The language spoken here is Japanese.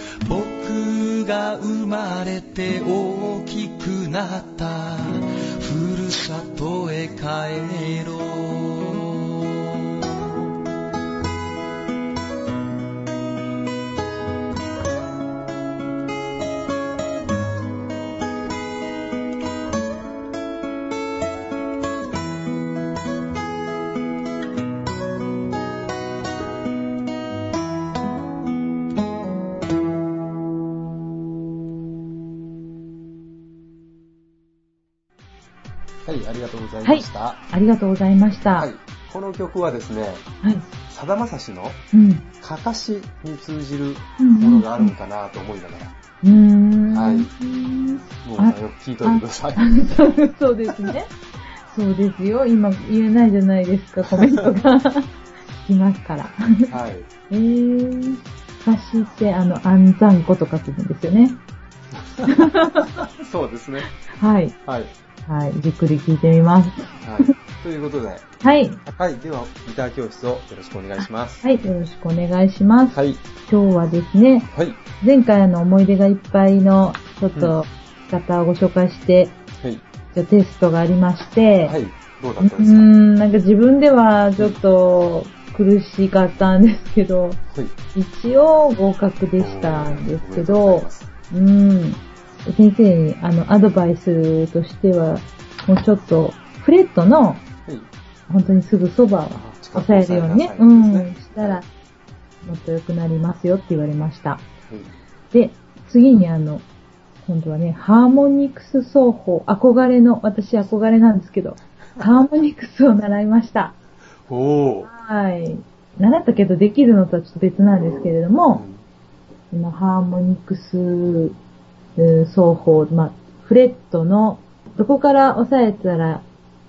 僕が生まれて大きくなったふるさとへ帰ろうはい、ありがとうございました。はありがとうございました。い。はい。この曲はですね、さだまさしのうん。うかかしに通じるものがあるのかなと思いながら、ーん。はいもうさんあよく聞いといてください。そう そうですね。そうですよ。今言えないじゃないですか、コメン トが。来ますから。はい。えー、歌詞って、あの、暗算語と書くんですよね。そうですね。はい。はい。はい。じっくり聞いてみます。 はい。ということで、はい。はい。では、ギター教室をよろしくお願いします。はい。よろしくお願いします。はい。今日はですね、はい。前回あの思い出がいっぱいの、ちょっうと、方をご紹介して、はい。ちょテストがありまして、はい。どうだうったーですかん、なんか自分ではちょっと苦しかったんですけど、はい。一応合格でしたんですおけめでとうごどざいま、すうん、先生にあのアドバイスとしては、もうちょっとフレットのはい。本当にすぐそばをあ近く押さえるようにね押、さえうなさいですねん、したら、もっと良くなりますよって言われました。はいで、次にあの、今度はね、ハーモニクス奏法、憧れの、私憧れなんですけど、ハーモニクスを習いました。おー。はい。習ったけどできるのとはちょっと別なんですけれども、そのハーモニクスうん奏法、まあ、フレットの、どこから押さえたら、